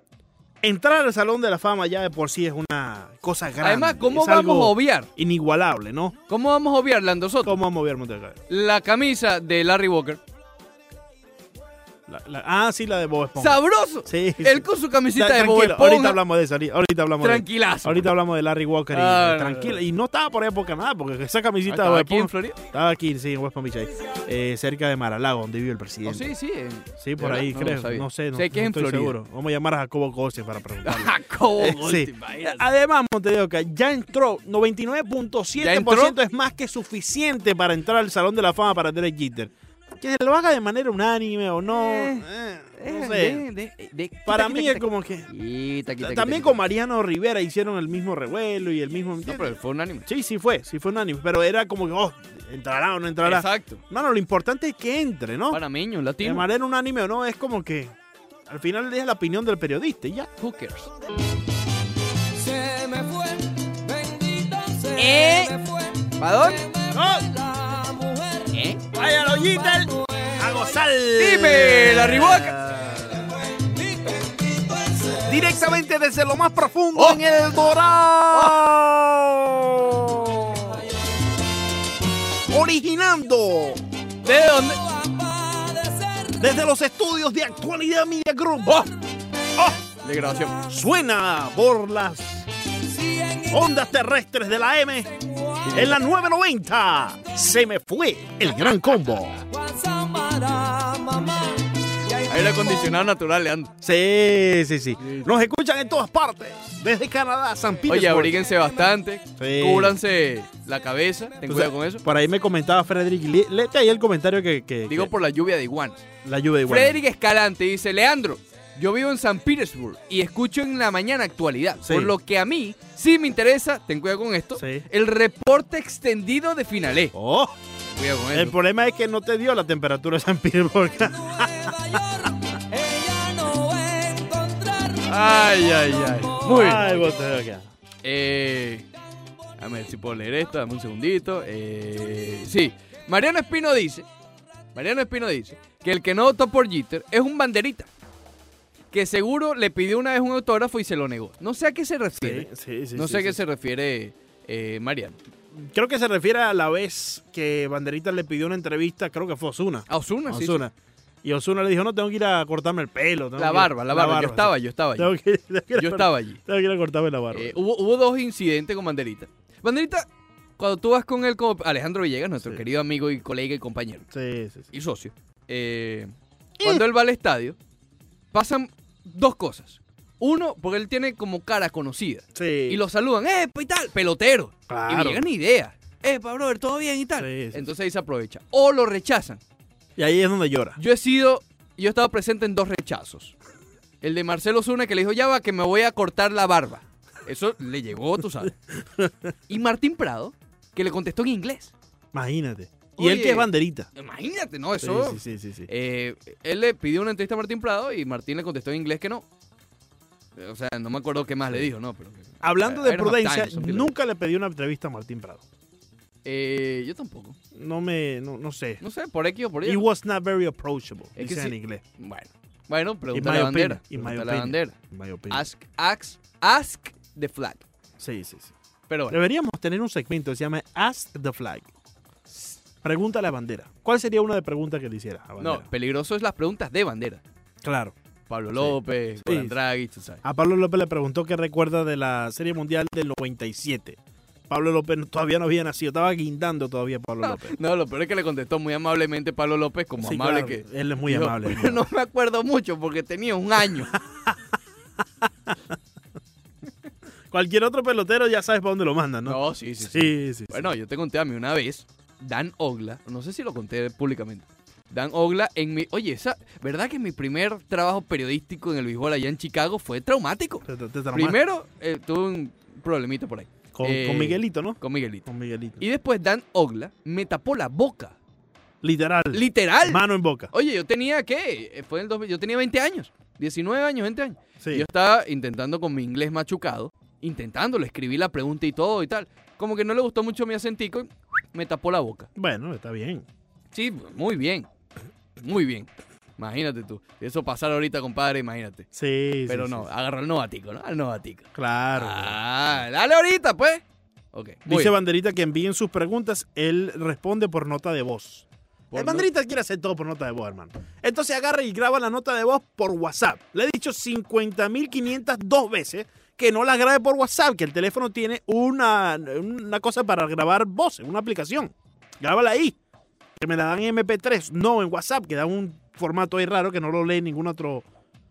Entrar al Salón de la Fama ya de por sí es una cosa grande. Además, ¿cómo es vamos algo a obviar? Inigualable, ¿no? ¿Cómo vamos a obviar, Lando Soto? ¿Cómo vamos a obviar Montes de Oca? La camisa de Larry Walker. La- la- ah, sí, la de Bob Esponja. ¡Sabroso! Sí, sí. Él con su camisita Ta- de Bob tranquilo, Esponja, ahorita hablamos de eso, ahorita, ahorita hablamos de tranquilazo. Ahorita hablamos de Larry Walker y Ah, no, tranquilo. no, no. Y no estaba por época nada, porque esa Ah, camisita estaba de aquí en Florida. Estaba aquí, sí, en West Palm Beach, ahí, eh, cerca de Maralago, donde vive el Oh, presidente. sí, sí. en- Sí, por ¿verdad? ahí, No, creo. no sabía. No sé, no, Sé que no es en estoy Florida. seguro. Vamos a llamar a Jacobo Gose para preguntarle. Jacobo Eh, Goldstein, sí. vaya. Además, Montedeoca ya entró. ¿Ya 99.7% entró? es más que suficiente para entrar al Salón de la Fama para Derek Jeter. Que se lo haga de manera unánime o no. Eh, eh, Eh, no sé. de- de- de- quita, Para quita, mí quita, es como que. quita, quita, quita, También quita. con Mariano Rivera hicieron el mismo revuelo y el mismo. No, pero fue un anime. Sí, sí fue, sí fue unánime. Pero era como que, oh, entrará o no entrará. Exacto. Mano, lo importante es que entre, ¿no? Panameño, De latino. manera unánime o no, es como que. Al final es la opinión del periodista y ya. Hookers. Se me fue, bendito se ¿Eh? me fue ¿Para dónde? la mujer. ¿Eh? ¡Vaya Jeter! ¡A gozar! Dime, la riboca. Directamente desde lo más profundo Oh. en el dorado. ¡Oh! Originando ¿De dónde? Va a padecer desde los estudios de Actualidad Media Group. ¡Oh! Oh, De grabación. Suena por las si en ondas terrestres de la M en la 990. Se me fue el gran combo. Guasamara, mamá. Y ahí Aire acondicionado natural, Leandro. Sí, sí, sí. Nos escuchan en todas partes. Desde Canadá, San Petersburgo. Oye, abríguense bastante. Sí. Cúbranse la cabeza. Ten Tú cuidado sabes, con eso. Por ahí me comentaba Frederick. Lee- Léete ahí el comentario que. que- Digo que- por la lluvia de iguanas. la lluvia igual. Frederick Escalante dice, Leandro, yo vivo en San Petersburg y escucho en la mañana actualidad, Sí. por lo que a mí sí me interesa, ten cuidado con esto, Sí. el reporte extendido de finalé. Oh, Cuidado con el esto. problema es que no te dio la temperatura de San Petersburgo. en Nueva York, ella no Ay, ay, ay. Muy bien. Ay, what the heck. Eh, a ver si puedo leer esto, dame un segundito. Eh, sí, Mariano Espino dice, Mariano Espino dice que el que no votó por Jeter es un banderita, que seguro le pidió una vez un autógrafo y se lo negó. No sé a qué se refiere. Sí, sí, sí, no sí, sé a qué sí. se refiere eh, Mariano. Creo que se refiere a la vez que Banderita le pidió una entrevista, creo que fue a Osuna. A Osuna, Ah, sí. Ozuna. Y Osuna le dijo, no, tengo que ir a cortarme el pelo. sí. tengo La que- barba, la barba. Yo estaba, sí. yo estaba allí. Tengo que, tengo que ir a- Yo estaba allí. Tengo que ir a cortarme la barba. Eh, hubo, hubo dos incidentes con Banderita. Banderita, cuando tú vas con él, como Alejandro Villegas, nuestro Sí. querido amigo y colega y compañero. sí, sí, sí. y socio. eh, cuando él va al estadio, pasan dos cosas. Uno, porque él tiene como cara conocida. Sí. Y lo saludan, ¡epa y tal! Pelotero. Y Claro. no llegan ni idea. ¡epa, brother, todo bien y tal! Sí, sí, Entonces ahí se aprovecha. O lo rechazan. Y ahí es donde llora. Yo he sido, yo he estado presente en dos rechazos. El de Marcelo Zuna que le dijo, ya va, que me voy a cortar la barba. Eso le llegó, tú sabes. Y Martín Prado, que le contestó en inglés. Imagínate. Y él Oye. que es Banderita. Imagínate, ¿no? Sí, Eso... sí, sí, sí, sí. Eh, él le pidió una entrevista a Martín Prado y Martín le contestó en inglés que no. O sea, no me acuerdo qué más le dijo, ¿no? Pero, Hablando de Iron Man prudencia, Times, something like nunca le pedí una entrevista a Martín Prado. Eh, yo tampoco. No me, no, no sé. No sé, por X o por He Y. was not very approachable, Es que dice en sí. inglés. Bueno, bueno, pregunta In my la bandera. opinion, in my Pregunta la opinion. bandera. en mi opinión. Ask, ask, ask the flag. Sí, sí, sí. Pero bueno, Deberíamos tener un segmento que se llama Ask the Flag. Pregunta a la bandera. ¿Cuál sería una de preguntas que le hiciera a bandera? no, peligroso es las preguntas de bandera. claro. Pablo Sí. López, Sí, Juan sí. Draghi, tú sabes. A Pablo López le preguntó qué recuerda de la Serie Mundial del 97. Pablo López no- todavía no había nacido, estaba guindando todavía Pablo López. No, lo peor es que le contestó muy amablemente Pablo López, Ah, como Sí, amable claro, que, Él es muy Dijo, amable. "Bueno, no me acuerdo mucho porque tenía un año. Cualquier otro pelotero ya sabes para dónde lo mandan, ¿no? No, sí, sí, sí. sí, sí. Bueno, yo te conté a mí una vez, Dan Ogla, no sé si lo conté públicamente. Dan Ogla en mi. Oye, esa, ¿verdad que mi primer trabajo periodístico en el béisbol allá en Chicago fue traumático? Te- te- te tramaste. Primero eh, tuve un problemita por ahí, con, eh, con Miguelito, ¿no? con Miguelito. Con Miguelito. Y después Dan Ogla me tapó la boca. Literal. Literal. Mano en boca. Oye, yo tenía ¿qué? Eh, Fue en el 2000, yo tenía 20 años. 19 años, 20 años. Sí. Yo estaba intentando con mi inglés machucado, intentándolo, escribí la pregunta y todo y tal. Como que no le gustó mucho mi acentico y me tapó la boca. Bueno, está bien. Sí, muy bien. Muy bien. Imagínate tú. Eso pasar ahorita, compadre, imagínate. Sí, sí, Pero sí, no, sí. agarra al novatico, ¿no? Al novatico. Claro. Ah, dale ahorita, pues. Ok. muy Dice bien. Banderita que envíen sus preguntas, él responde por nota de voz. Por el Banderita quiere hacer todo por nota de voz, hermano. Entonces agarra y graba la nota de voz por WhatsApp. Le he dicho 50.502 veces que no la grabe por WhatsApp, que el teléfono tiene una, una cosa para grabar voces, una aplicación. Grábala ahí. Que me la dan en MP3, no en WhatsApp, que da un formato ahí raro que no lo lee ningún otro